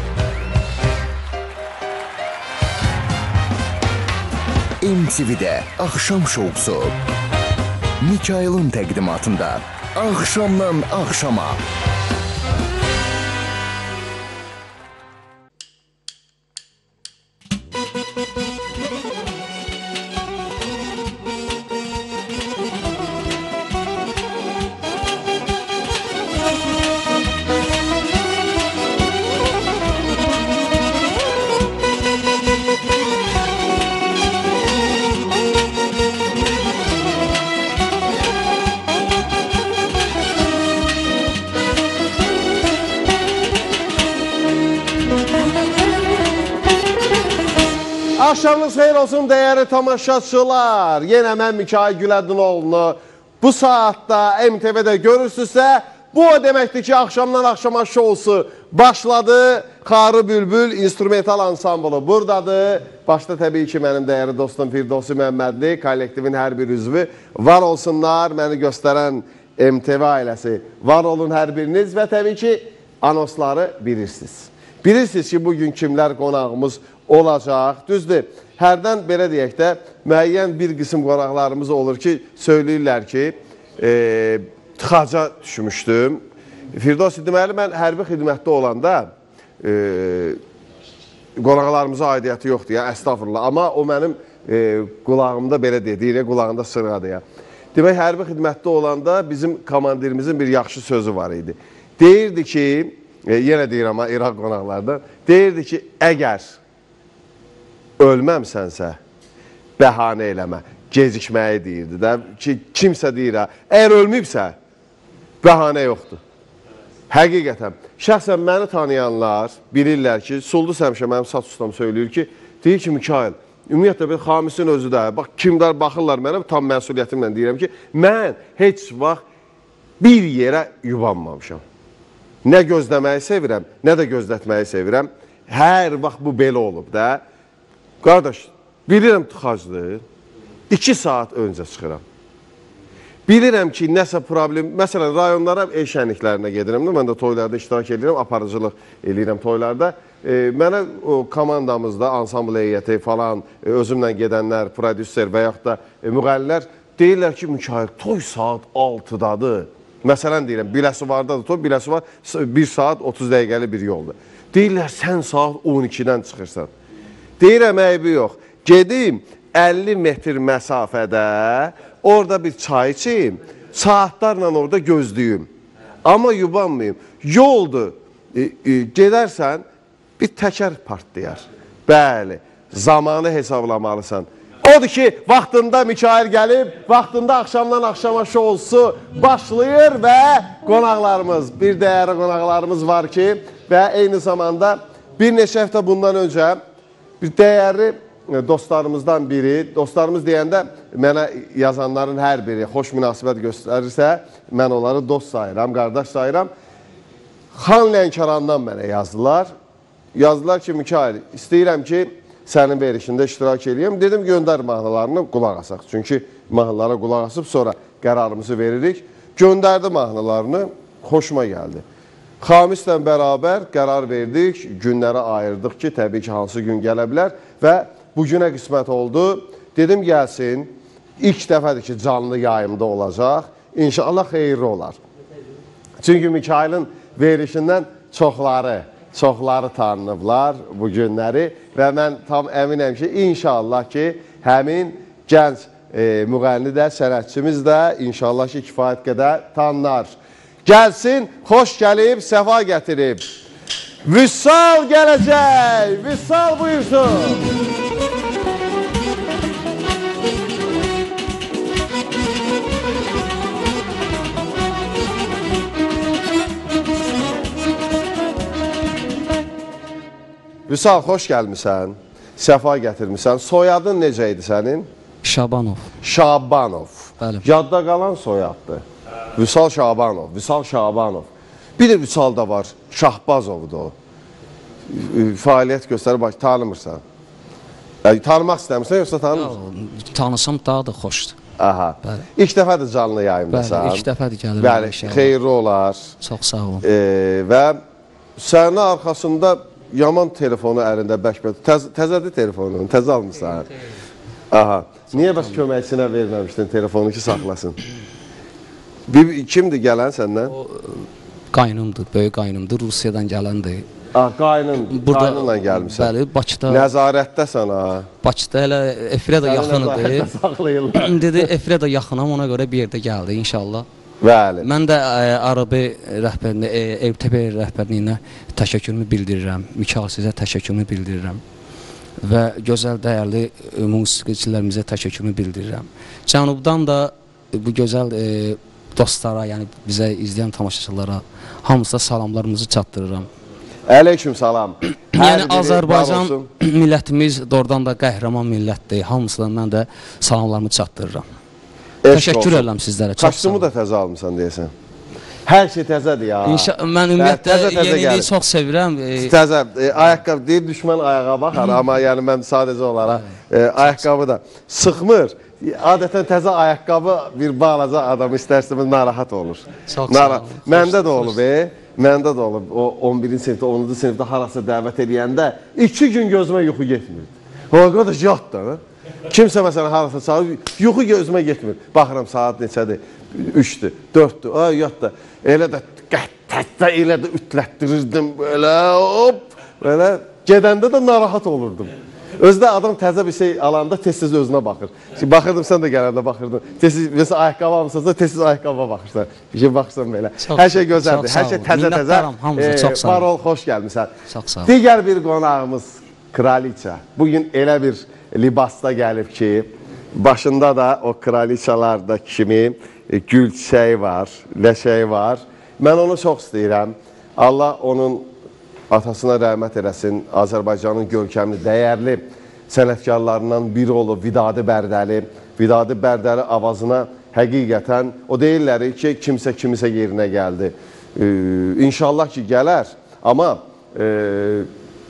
MTV-də axşam şousu Mikailin təqdimatında axşamdan axşama Axşamınız xeyir olsun dəyərli tamaşaçılar. Yenə mən Mikail Güləddinoğlu'nu bu saatda MTV-də görürsünüzsə, bu o deməkdir ki, axşamdan axşama şousu başladı. Xarı Bülbül instrumental ansamblı buradadır. Başda təbii ki, mənim dəyərli dostum Firdovsi Məmmədli, kollektivin hər bir üzvü var olsunlar. Məni göstərən MTV ailəsi var olun hər biriniz və təbii ki, anonsları bilirsiniz. Bilirsiniz ki, bugün kimlər qonağımız olacaq. Düzdür, hərdən belə deyək də, müəyyən bir qism qonaqlarımız olur ki, söyləyirlər ki, e, tıxaca düşmüşdüm. Firdovsi, deməli, mən hərbi xidmətdə olanda e, qonaqlarımıza aidiyyəti yoxdur ya, əstağfurullah. Amma o mənim e, qulağımda belə deyir, qulağında sırğadır ya. Demək, hərbi xidmətdə olanda bizim komandirimizin bir yaxşı sözü var idi. Deyirdi ki, e, yenə deyirəm İraq qonaqlardan, deyirdi ki, əgər ölməmsənsə, bəhanə eləmə, gecikməyi deyirdi də ki, kimsə deyir, əgər ölməyibsə, bəhanə yoxdur. Həqiqətən, şəxsən məni tanıyanlar bilirlər ki, Suldus həmişə mənim saç ustam söyləyir ki, deyir ki, Mikail, ümumiyyətlə bir xamisin özü də, bax, kimlər baxırlar mənə, tam məsuliyyətimlə deyirəm ki, mən heç vaxt bir yerə yubanmamışam. Nə gözləməyi sevirəm, nə də gözlətməyi sevirəm. Hər vaxt bu belə olub da. Qardaş, bilirəm tıxacdır, iki saat öncə çıxıram. Bilirəm ki, nəsə problem, məsələn, rayonlara ev şənliklərinə gedirəm də, mən də toylarda iştirak edirəm, aparıcılıq eləyirəm toylarda. E, mənə o komandamızda, ansambl heyəti falan, e, özümlə gedənlər, prodüser və yaxud da e, müğəllilər deyirlər ki, Mikail, toy saat 6-dadır. Məsələn deyirəm, Biləsuvardadır toy, Biləsuvar 1 saat 30 dəqiqəli bir yoldur. Deyirlər, sən saat 12-dən çıxırsan. Deyirəm, əybi yox. Gedim 50 metr məsafədə, orada bir çay içeyim, saatlarla orada gözləyim. Amma yubanmayım. Yoldur, e, e, gedərsən, bir təkər partlayar. Bəli, zamanı hesablamalısan. Odur ki, vaxtında Mikail gəlib, vaxtında axşamdan axşama şousu başlayır və qonaqlarımız, bir dəyərli qonaqlarımız var ki, və eyni zamanda bir neçə həftə bundan öncə bir dəyərli e, dostlarımızdan biri, dostlarımız deyəndə mənə yazanların hər biri xoş münasibət göstərirsə, mən onları dost sayıram, qardaş sayıram. Xan Lənkərandan mənə yazdılar. Yazdılar ki, Mikail, istəyirəm ki, sənin verişində iştirak edeyim. Dedim, göndər mahnılarını qulaq asaq. Çünki mahnılara qulaq asıb sonra qərarımızı veririk. Göndərdi mahnılarını, xoşuma gəldi. Xamislə bərabər qərar verdik, günlərə ayırdıq ki, təbii ki, hansı gün gələ bilər və bugünə qismət oldu. Dedim, gəlsin, ilk dəfədir ki, canlı yayımda olacaq. İnşallah xeyirli olar. Çünki Mikailin verişindən çoxları, çoxları tanınıblar bu günləri və mən tam əminəm ki, inşallah ki, həmin gənc e, müğənni də, sənətçimiz də inşallah ki, kifayət qədər tanınar. Gəlsin, xoş gəlib, səfa gətirib. Vüsal gələcək, Vüsal buyursun. Vüsal, xoş gəlmisən, səfa gətirmisən. Soyadın necə idi sənin? Şabanov. Şabanov. Bəli. Yadda qalan soyaddır. Vüsal Şabanov, Vüsal Şabanov. Bir də Vüsal da var. Şahbazovdur o. Fəaliyyət göstərir, bax tanımırsan. Yəni tanımaq istəmirsən yoxsa tanımırsan? Tanısam daha da xoşdur. Aha. Bəli. İlk dəfədir canlı yayımdasan. Bəli, ilk dəfədir gəlirəm Bəli, xeyirli olar. Çox sağ olun. E, və sənin arxasında yaman telefonu əlində bəkbək. Təz, təzədir telefonun, təzə almısan. Aha. Niyə bəs köməkçinə verməmişdin telefonu ki, saxlasın? Bir, kimdir gələn səndən? Qaynımdır, böyük qaynımdır, Rusiyadan gələndir. Ah, qaynın, qaynınla gəlmisən. Bəli, Bakıda, Nəzarətdəsən ha. Bakıda elə efirə də saxlayırlar. Dedi efirə də yaxınam, ona görə bir yerdə gəldi inşallah. Bəli. Mən də ə, Arabi rəhbərinə, e, EVTB rəhbərliyinə təşəkkürümü bildirirəm. Mikal sizə təşəkkürümü bildirirəm. Və gözəl dəyərli e, musiqiçilərimizə təşəkkürümü bildirirəm. Cənubdan da e, bu gözəl e, dostlara, yəni bizə izləyən tamaşaçılara hamısına salamlarımızı çatdırıram. Əleyküm salam. Yəni Azərbaycan millətimiz doğrudan da qəhrəman millətdir. Hamısına mən də salamlarımı çatdırıram. Eşq Təşəkkür edirəm sizlərə. Olun. da təzə almısan deyəsən. Hər şey təzədir ya. İnşa mən ümumiyyətlə təzə-təzə yeniliyi gəlir. çox sevirəm. E, Təzə e, ayaqqabı deyir düşmən ayağa baxar, amma yəni mən sadəcə olaraq e, ayaqqabı da sıxmır. Adətən təzə ayaqqabı bir balaca adam istərsiniz narahat olur. Çox Nara sağ olun. Məndə də olub, e. Məndə də olub. O 11-ci sinifdə, 10-cu sinifdə harasa dəvət edəndə 2 gün gözümə yuxu getmirdi. O qardaş yat da. ha. Kimsə məsələn harasa çağırır, yuxu gözümə getmir. Baxıram saat neçədir? 3-dür, 4-dür. Ay yat da. Elə də qəttətdə elə də ütlətdirirdim belə hop belə gedəndə də narahat olurdum. Özdə adam təzə bir şey alanda tez-tez özünə baxır. Şimdi baxırdım sən də gələndə baxırdın. Tez-tez mesela ayaqqabı almısansa tez-tez ayaqqabıya baxırsan. Bir şey baxırsan belə. Çox Hər şey gözəldir. Hər şey təzə-təzə. Sağ olun. Var ol, xoş gəlmisən. Çox sağ olun. Digər bir qonağımız kraliça. Bugün elə bir libasda gəlib ki, başında da o kraliçalarda kimi e, gül çiçəyi var, ləşəyi var. Mən onu çox istəyirəm. Allah onun atasına rəhmət eləsin. Azərbaycanın görkəmli, dəyərli sənətkarlarından biri olub Vidadi Bərdəli. Vidadi Bərdəli avazına həqiqətən o deyirlər ki, kimsə kimisə yerinə gəldi. Ee, inşallah ki gələr. Amma e,